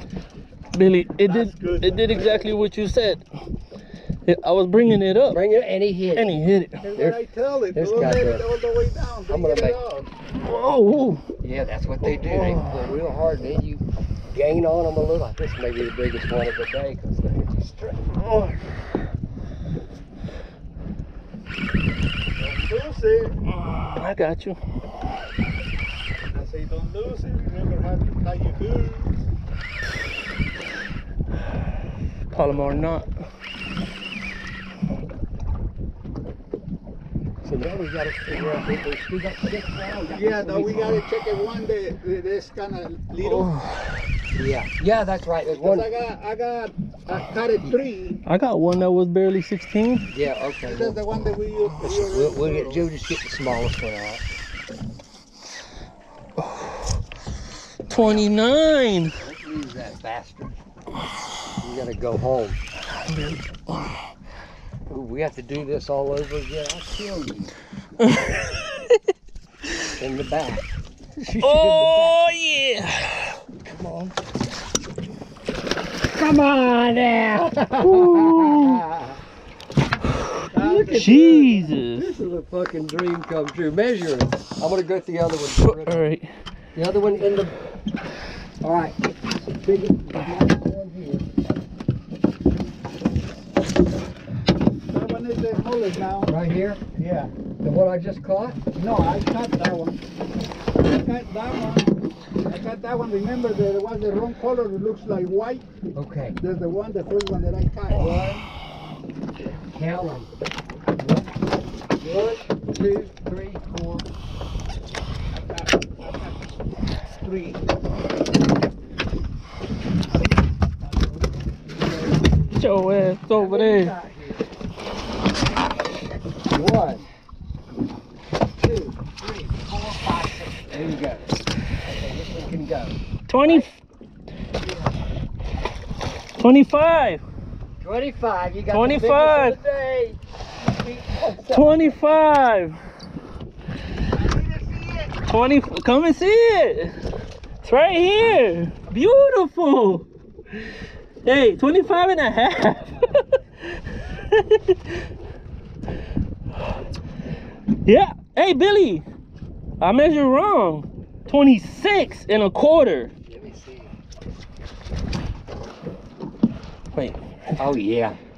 Billy, it That's did good. it did exactly what you said. It- I was bringing it up Bring it, and he hit. and he hit it. That's There- what I tell it. there's Don't got it the- all the way down. I'm gonna get it make- off. Whoa! Yeah, that's what they do. They pull real hard, and then you gain on them a little. This may be the biggest one of the day because look at you straight. Oh, Don't. I got you. I say don't lose it. Remember how, how you do. Palomar knot. So now we got to figure out if we still got six now. Yeah, this no, we gotta check it one day. This kind of little. Oh, Yeah, yeah, that's right. There's 'Cause one. I got, I got, I cut it three. I got one that was barely 16. Yeah, okay. That's Well, the one that we use. we we'll, we'll get Joe just get the smallest one out. 29. Let's use that bastard. We gotta go home. Ooh, we have to do this all over again. I'll kill you. In the back. Shoot you in the Oh yeah! Come on. Come on now. Jesus. This is a fucking dream come true. Measure it. I'm gonna go get the other one. All right. The other one in the. All right. Big one here. That one is the smallest now. Right here. Yeah. The one I just caught. No, I cut that one. I cut that one. I cut that one. Remember, there was the wrong color. It looks like white. Okay. There's the one, the first one that I cut. One, Count them. One, two, three, four. I cut, three. Get your ass over there. One, two, three, four, five, six. There you go. Okay, this one can go. 20. 25. 25. You got 25. the biggest of the day. 25. 20. Come and see it. It's right here. Beautiful. Hey, 25 and a half. yeah. Hey, Billy. I measured wrong. 26 and a quarter. Let me see. Wait. Oh yeah.